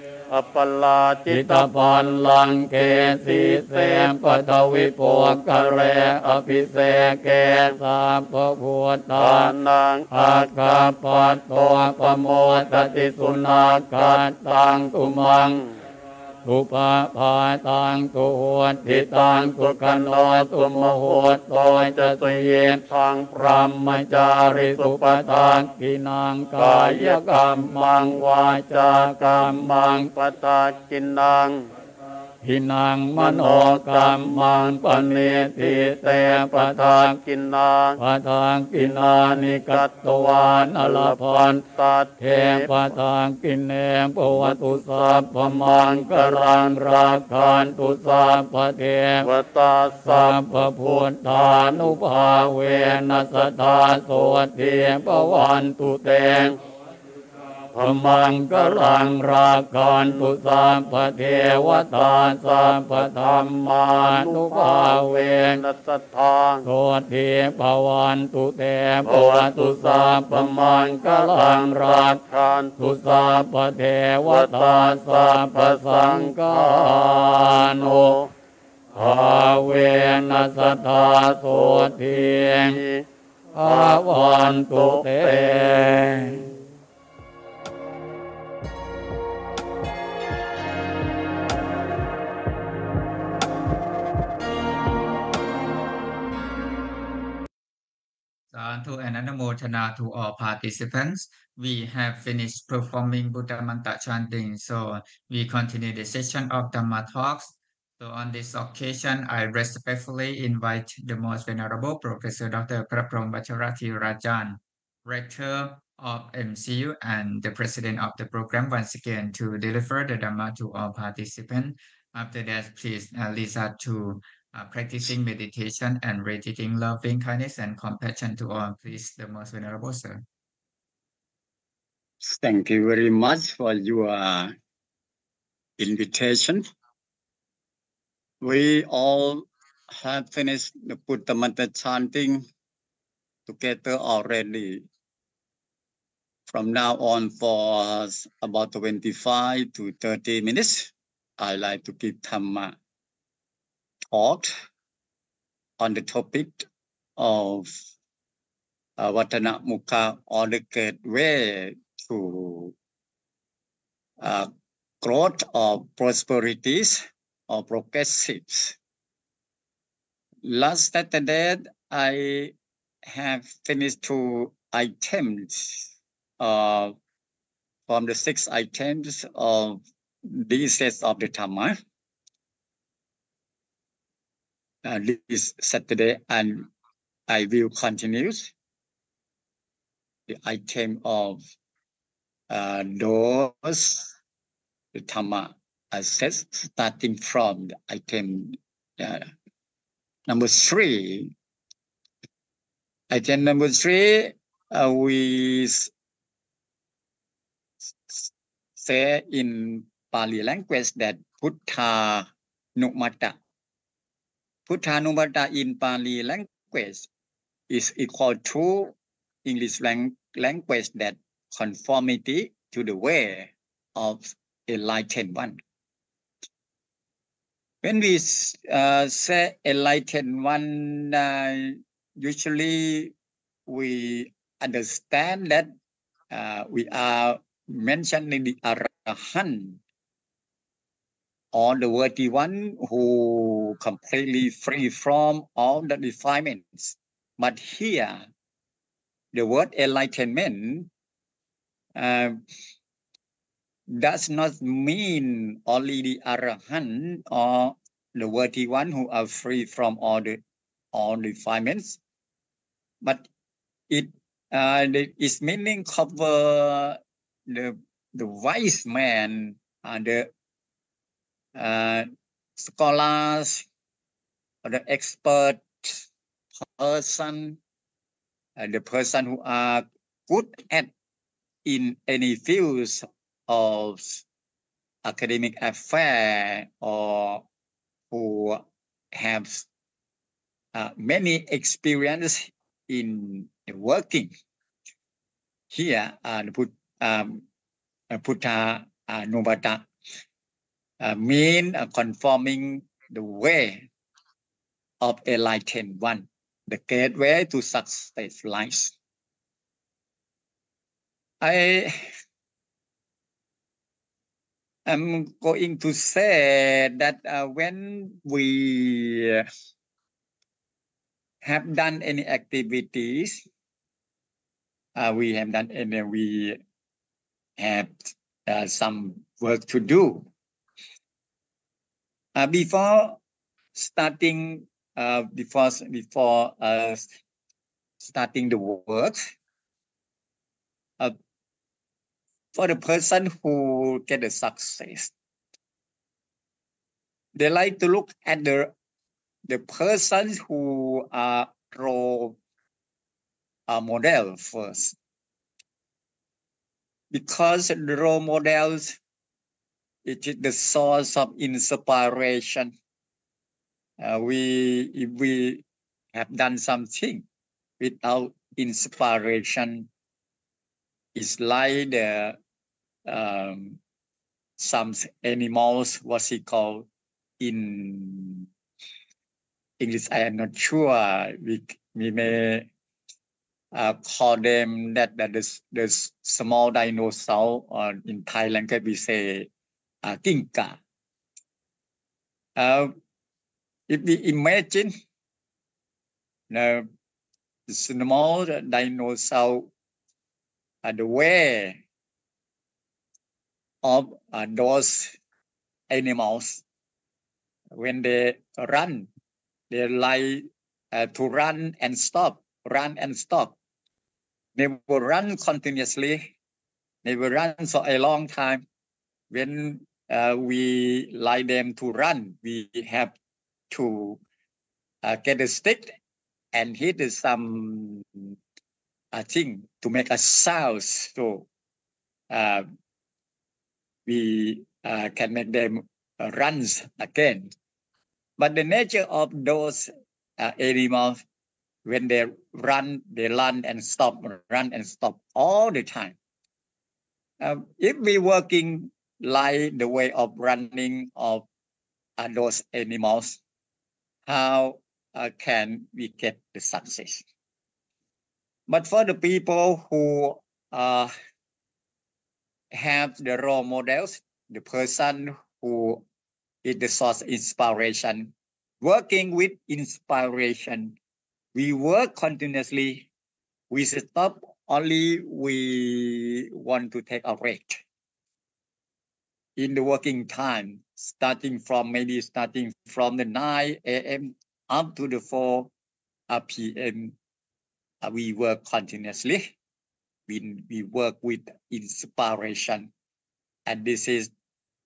อปลาจิตปันลังเกสีเสมปทวิโปกะเรอภิเสเกสัพพุทธานังอาคาปัตโตปโมตติสุนาคาตังตุมัง อุปาพาตังตุโหติตังตุกันโนตุมโหตโตจะตุเยทางพรหมจาริสุปทานกินังกายกรรมังวาจากรรมังปตากินนัง หินังมโนกรรมังปณิติเตปะทานกินนังปะทานกินานิกัตตวานอลพันตัดเทปะทานกินเนปวัตุสัพพมังกรังราคันตุสัพพเทวตาสัสัพพพุทธานุภาเวนัสธาโสติปวันตุเตง มังกลังราคันตุสัพพเทวตาสัพพธรรมานุภาเวนัสทาโสติปวันตุเตปวตุสัพพมังกลังราทานตุสัพพเทวตาสัพพสังฆานุภาเวนัสธาโสติภวันตุเต Sadhu and Anumodana to all participants. We have finished performing Buddha Manta chanting, so we continue the session of Dhamma talks. So on this occasion, I respectfully invite the most venerable Professor Dr. Praprom Vacharati Rajan, Rector of MCU and the President of the program once again to deliver the Dhamma to all participants. After that, please uh, Lisa to uh, practicing meditation and radiating loving kindness and compassion to all. Please, the most venerable sir. Thank you very much for your invitation. We all have finished the Buddha chanting together already. From now on, for about 25 to 30 minutes, I like to give Dhamma talk on the topic of uh, Vatana Mukha or the gateway to uh, growth or prosperities or progressives. Last Saturday, I have finished two items uh, from the six items of these sets of the Dhamma. Uh, this Saturday, and I will continue the item of uh, those the Dhamma assets starting from the item uh, number three. Item number three, uh, we say in Pali language that Buddha Numata. Buddha Numata in Pali language is equal to English lang- language that conformity to the way of enlightened one. When we uh, say enlightened one, uh, usually we understand that uh, we are mentioning the Arahant or the worthy one who completely free from all the defilements. But here, the word enlightenment uh, does not mean only the arahant or the worthy one who are free from all the all defilements, but it uh, the, its meaning cover the the wise man and the uh, scholars or the expert person, uh, the person who are good at in any fields of academic affair or who have uh, many experience in working. Here, uh, the Put, um, uh, Buddha uh, Nubata uh, mean uh, conforming the way of enlightened one, the gateway to success life. I am going to say that uh, when we have done any activities, uh, we have done any, we have uh, some work to do. Uh, before starting, uh, before before uh, starting the work, uh, for the person who get the success, they like to look at the the persons who are role uh, model first. Because the role models, it is the source of inspiration. Uh, we, if we have done something without inspiration, it's like the um, some animals, what's it called in English? I am not sure. We we may uh, call them that that the, the small dinosaur, or in Thai language we say uh, kinka. Uh, if we imagine the small dinosaur, uh, the way of uh, those animals when they run, they like uh, to run and stop, run and stop. They will run continuously. They will run for a long time. When uh, we like them to run, we have to uh, get a stick and hit some uh, thing to make a sound. So uh, we uh, can make them uh, runs again. But the nature of those uh, animals, when they run, they run and stop, run and stop all the time. Um, if we working like the way of running of uh, those animals, how uh, can we get the success? But for the people who uh, have the role models, the person who is the source inspiration, working with inspiration. We work continuously. We stop only we want to take a break in the working time, starting from maybe starting from the 9 a.m. up to the 4 uh, p.m. uh, we work continuously. We, we work with inspiration. And this is